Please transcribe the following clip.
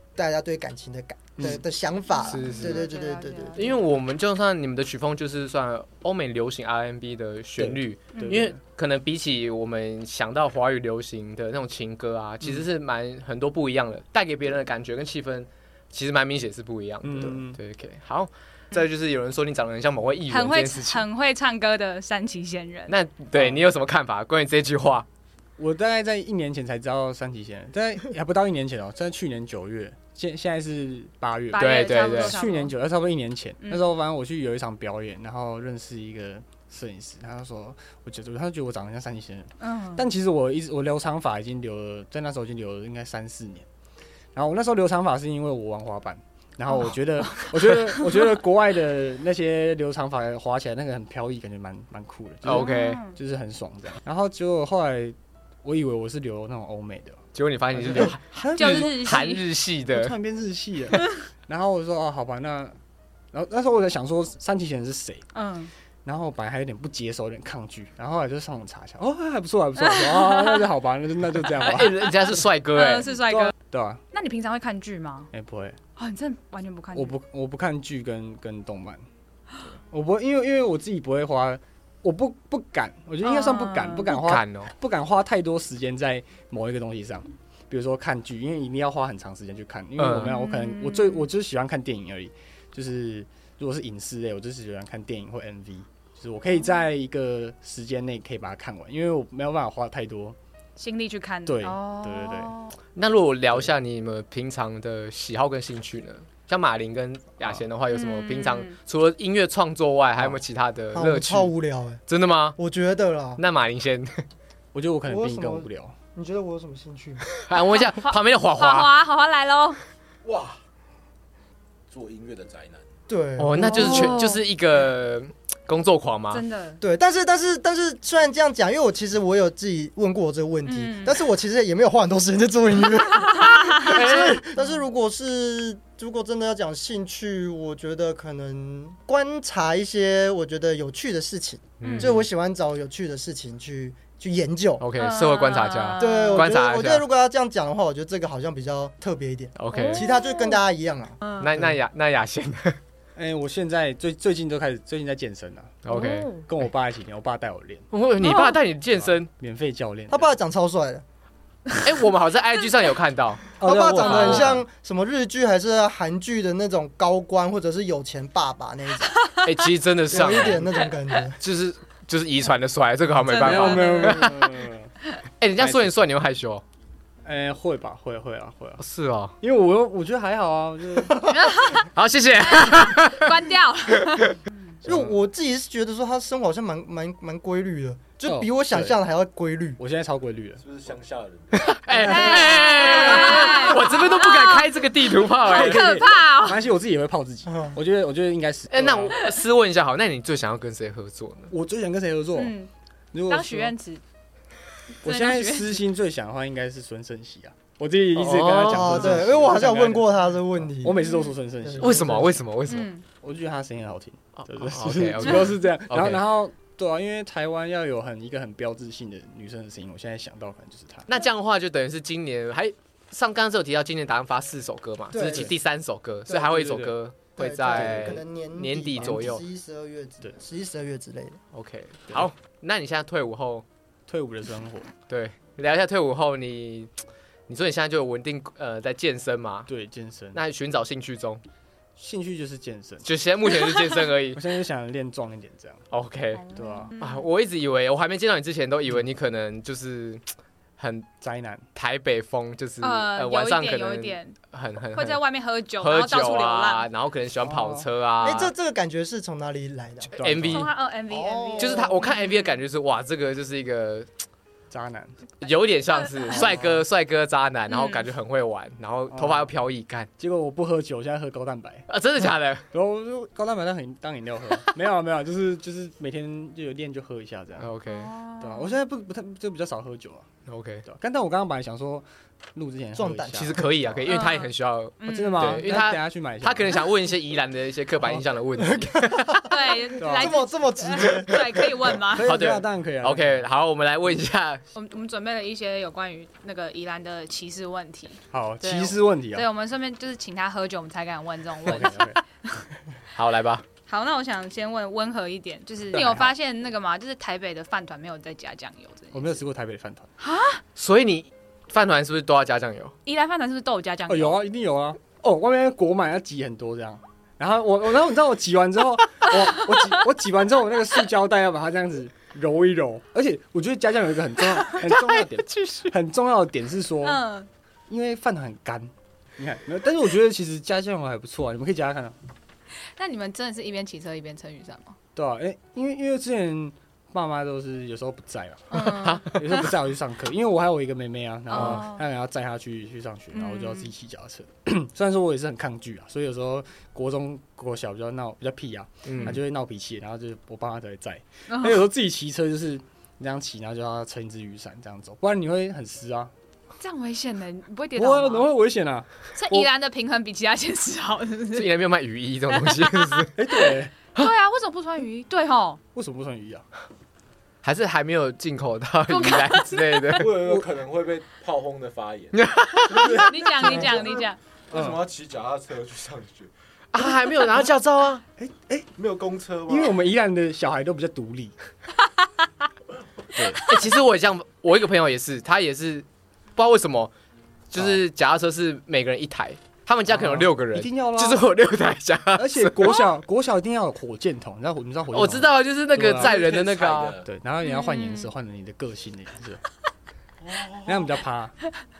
大家对感情的感的的想法啦。嗯是是对对对对对了解对，因为我们就算你们的曲风就是算欧美流行 R&B 的旋律，对因为可能比起我们想到华语流行的那种情歌啊，其实是蛮很多不一样的，带给别人的感觉跟气氛，其实蛮明显是不一样的。嗯对，OK，好。再就是有人说你长得很像某位艺人很这会件事情，很会唱歌的三崎贤人。那嗯对你有什么看法？关于这句话，我大概在一年前才知道三级线，在还不到一年前哦、在去年九月，现现在是八月，八月对差不对多对差不去多年九月差不多一年前，嗯那时候反正我去有一场表演，然后认识一个摄影师，他就说我觉得他觉得我长得像三级先生，嗯，但其实我一直我留长发已经留了，在那时候已经留了应该三四年，然后我那时候留长发是因为我玩滑板。然后哦我觉得，我觉得，我觉得国外的那些留长发滑起来那个很飘逸，感觉蛮蛮酷的，就是 OK 嗯就是很爽这样。然后结果后来我以为我是留那种欧美的，结果你发现你是流 就是日系韩日系我的突，然变日系了。然后我说哦，好吧，那然后那时候我在想说三体贤是谁，嗯，然后我本来还有点不接受，有点抗拒，然后后来就上网查一下，哦，还不错，还不错，我说哦，那就好吧，那就那就这样 吧哎，，人家是帅哥哎 嗯，是帅对哥啊。对啊，那你平常会看剧吗？哎、不会，哦，你真的完全不看剧。我不我不看剧跟跟动漫，对我不会因为因为我自己不会花。我不不敢，我觉得应该算不敢，嗯不敢花敢哦，不敢花太多时间在某一个东西上，比如说看剧，因为一定要花很长时间去看。因为嗯我们、我可能我最我就是喜欢看电影而已，就是如果是影视类，我就是喜欢看电影或 MV，就是我可以在一个时间内可以把它看完，因为我没有办法花太多。心力去看。对哦对对那如果聊一下你们平常的喜好跟兴趣呢？像马林跟雅贤的话，有什么平常嗯除了音乐创作外，还有没有其他的好，嗯乐趣嗯超？无聊哎、真的吗？我觉得啦，那马林先 我觉得我可能我有比你什更么无聊。你觉得我有什么兴趣？来啊问一下旁边的华华华。华，华华来喽！哇，做音乐的宅男，对，哦，那就是全哦就是一个工作狂吗？真的，对，但是但是但是，虽然这样讲，因为我其实我有自己问过我这个问题，嗯但是我其实也没有花很多时间在做 音乐。但是但是如果是如果真的要讲兴趣，我觉得可能观察一些我觉得有趣的事情，嗯所以我喜欢找有趣的事情去去研究。 OK，嗯社会观察家。对，我观觉察一得下我觉得如果要这样讲的话，我觉得这个好像比较特别一点，哦 OK，其他就跟大家一样啊。嗯那那雅那雅贤呢哎、我现在最最近都开始最近在健身了、 OK，哦跟我爸一起练，我爸带我练，我你爸带你健身？免费教练。他爸长超帅的，哎，我们好像在 IG 上有看到。他爸长得很哦像什么日剧还是韩剧的那种高官或者是有钱爸爸那一种。哎，其实真的有像。一，点那种感觉 就是就是遗传的帅，这个好像没没办有法。没有没有没有没有没有，哎，人家说你帅，你会害羞？ 哎、会吧会会啊会啊，是哦。因为我又我觉得还好啊，我就是好，谢谢。关掉。因为我自己是觉得说他生活好像蛮蛮蛮规律的，就哦。比我想象的还要规律我现在超规律了。是不是乡下人？哎哎，我这边都不敢开这个地图炮 哎好。可怕没哦！关系，我自己也会泡自己。嗯我觉得，我觉得应该是。呃哎，那我私问一下，好，那你最想要跟谁合作呢？我最想跟谁合作？嗯，如果当说许愿池，我现在私心最想的话，应该是孙胜熙啊。我自己一直跟他讲哦孙，对胜，因熙，为我好像想有跟他问，过他这个问题我。每次都说孙胜熙对，为什么？为什么？为什么？嗯，我就觉得他声音很好听。哦对哦对对， ，OK，OK 主要是这样。然后 OK 然后对啊，因为台湾要有很一个很标志性的女生的声音，我现在想到可能就是她。那这样的话，就等于是今年还上刚刚是有提到今年打算发四首歌嘛，这对是其对第三首歌，所对以还会有一对首对歌对会就在可能年年底左右十一、十二月之对，十一、十二月之类的。 OK。对好，那你现在退伍后，退伍的生活，对，聊一下退伍后你，你说你现在就有稳定呃在健身嘛？对健身，那寻找兴趣中，兴趣就是健身。就现在目前是健身而已 我。现在就想练壮一点，这样 OK 对吧、嗯啊，我一直以为我还没见到你之前，都以为你可能就是很嗯宅男台北风，就是呃，呃有晚一上可点，有一能点很很会在很外面喝酒，然喝后到处酒流啊，浪。然后可能喜欢跑哦车啊。哎，这这个感觉是从哪里来的啊？对啊从 MV 他哦 MV 哦 MV，就是他，我看 MV 的感觉是哇，这个就是一个渣男，有点像是帅哦哥帅哥渣男，然后呃嗯感觉很会玩，然后头发又飘逸，干结果我不喝酒，我现在喝高蛋白，啊，真的假的？然后我就高蛋白当饮当饮料喝， 没有啊没有啊，就是就是每天就有练就喝一下这嗯样， OK 哦对啊吧、哦我现在不不太就比较少喝酒啊， OK，对吧、但但我刚刚本来想说录之前喝一下壮胆其实可以啊，可以，因为他也很需要，嗯哦真的吗？对因为那他等下去买一下，他可能想问一些宜兰的一些刻板印象的 问题。 对，对啊来这自，么这么直接呃对，可以问吗？可以好啊的对啊，当然可以啊。 OK，好，我们来问一下，我们我们准备了一些有关于那个宜兰的歧视问题，好，对歧视问题对，啊。我们顺便就是请他喝酒，我们才敢问这种问 OK 题。 OK， 好来吧，好，那我想先问温和一点，就是对你有还好发现那个吗？就是台北的饭团没有再加酱油这件事我没有吃过台北的饭团。所以你饭团是不是都要加酱油？宜兰饭团是不是都有加酱哦，有油？啊，一定有啊。哦，外面国买要挤很多这样。然后我我然后你知道我挤完之后，我我挤我挤完之后，我那个塑胶袋要把它这样子揉一揉。而且我觉得家酱有一个很重要很重要的点，很重要的点是说，嗯，因为饭团很干。你看，没有，但是我觉得其实家酱油还不错啊，你们可以加加看啊。那你们真的是一边骑车一边撑雨伞吗？对 啊，哎、因为因为之前爸妈都是有时候不 在嘛，嗯，有时候不在我去上课，因为我还有一个妹妹啊，然哦后她也要载她去去上学，然后我就要自己嗯骑脚踏车。 虽然说我也是很抗拒啊，所以有时候国中、国小比较闹、比较屁啊，嗯她就会闹脾气，然后就是我爸妈都会载。哦那有时候自己骑车就是你这样骑，然后就要撑一只雨伞这样走，不然你会很湿啊，这样危险的，你不会跌不会倒很吗？会危险啊。这宜兰的平衡比其他县市好，是不这是？宜兰没有卖雨衣这种 东西，是不是？哎、对，对啊，为什么不穿雨衣？对 吼，为什么不穿雨衣啊？还是还没有进口到宜兰之类 的？我有一个可能会被炮轰的发言，你讲，你讲，你讲，为什么要骑脚踏车去上学？啊，还没有拿到驾照 啊？没有公车吗？因为我们宜兰的小孩都比较独立，欸其实我也像我一个朋友也是，他也是不知道为什么，就是脚踏车是每个人一台，他们家可能有六个人，一定要啦。就是会有六台脚踏车。 而且 国小国小一定要有火箭筒，你知道火你知道火箭筒吗？我知道，就是那个对啊载人的那个啊、天才的对，然后你要换颜色，换成你的个性的颜色，那样比较趴。